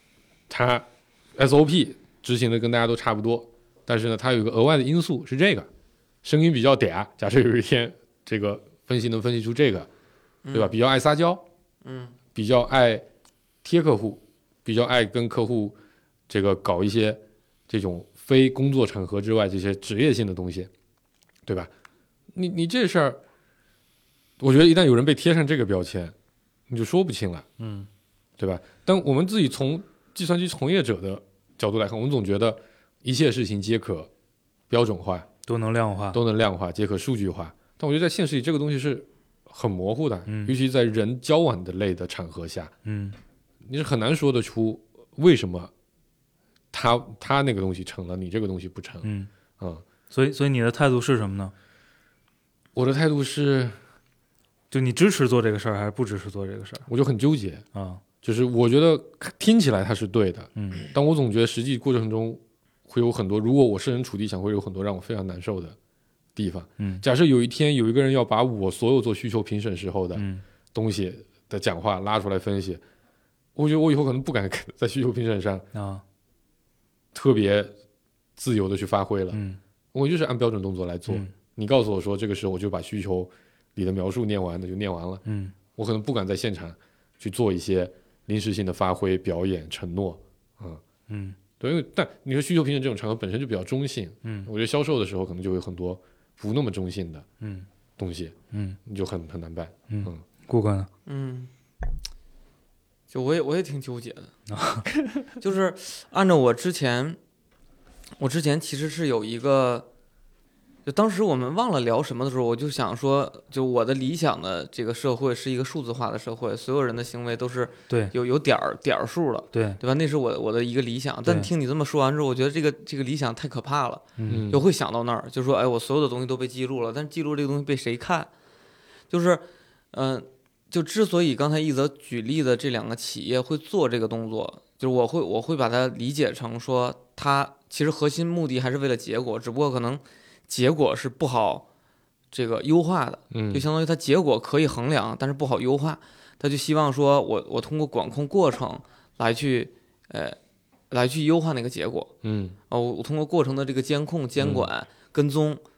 它 SOP 执行的跟大家都差不多，但是呢，它有一个额外的因素是这个声音比较嗲。假设有一天这个分析能分析出这个，对吧？比较爱撒娇，嗯比较爱贴客户，比较爱跟客户这个搞一些这种非工作场合之外这些职业性的东西，对吧？你你这事儿，我觉得一旦有人被贴上这个标签，你就说不清了，嗯，对吧？但我们自己从计算机从业者的角度来看，我们总觉得一切事情皆可标准化，都能量化。都能量化，皆可数据化。但我觉得在现实里，这个东西是很模糊的，嗯尤其在人交往的类的场合下，嗯你是很难说得出为什么他他那个东西成了，你这个东西不成。嗯，嗯，所以所以你的态度是什么呢？我的态度是，就你支持做这个事儿还是不支持做这个事我就很纠结，儿啊？就是我觉得听起来他是对的，嗯但我总觉得实际过程中会有很多，如果我设身处地想，会有很多让我非常难受的地方。嗯假设有一天有一个人要把我所有做需求评审时候的嗯东西的讲话拉出来分析，我觉得我以后可能不敢在需求评审上啊特别自由的去发挥了，嗯我就是按标准动作来做。嗯你告诉我说这个时候我就把需求里的描述念完，那就念完了。嗯我可能不敢在现场去做一些临时性的发挥、表演、承诺，嗯，嗯对，因为但你说需求评审这种场合本身就比较中性，嗯我觉得销售的时候可能就有很多不那么中性的嗯东西，嗯，你就很很难办。顾哥呢？嗯，就我也我也挺纠结的，就是按照我之前，我之前其实是有一个，就当时我们忘了聊什么的时候，我就想说，就我的理想的这个社会是一个数字化的社会，所有人的行为都是对有有点儿点儿数了。对，对吧？那是我我的一个理想，但对听你这么说完之后，我觉得这个这个理想太可怕了。嗯就会想到那儿，就说哎，我所有的东西都被记录了，但是记录这个东西被谁看？就是，嗯、就之所以刚才一则举例的这两个企业会做这个动作，就是我会我会把它理解成说，它其实核心目的还是为了结果，只不过可能结果是不好这个优化的，嗯就相当于它结果可以衡量，但是不好优化。他就希望说我我通过管控过程来去呃来去优化那个结果。嗯哦，我我通过过程的这个监控、监管、跟踪，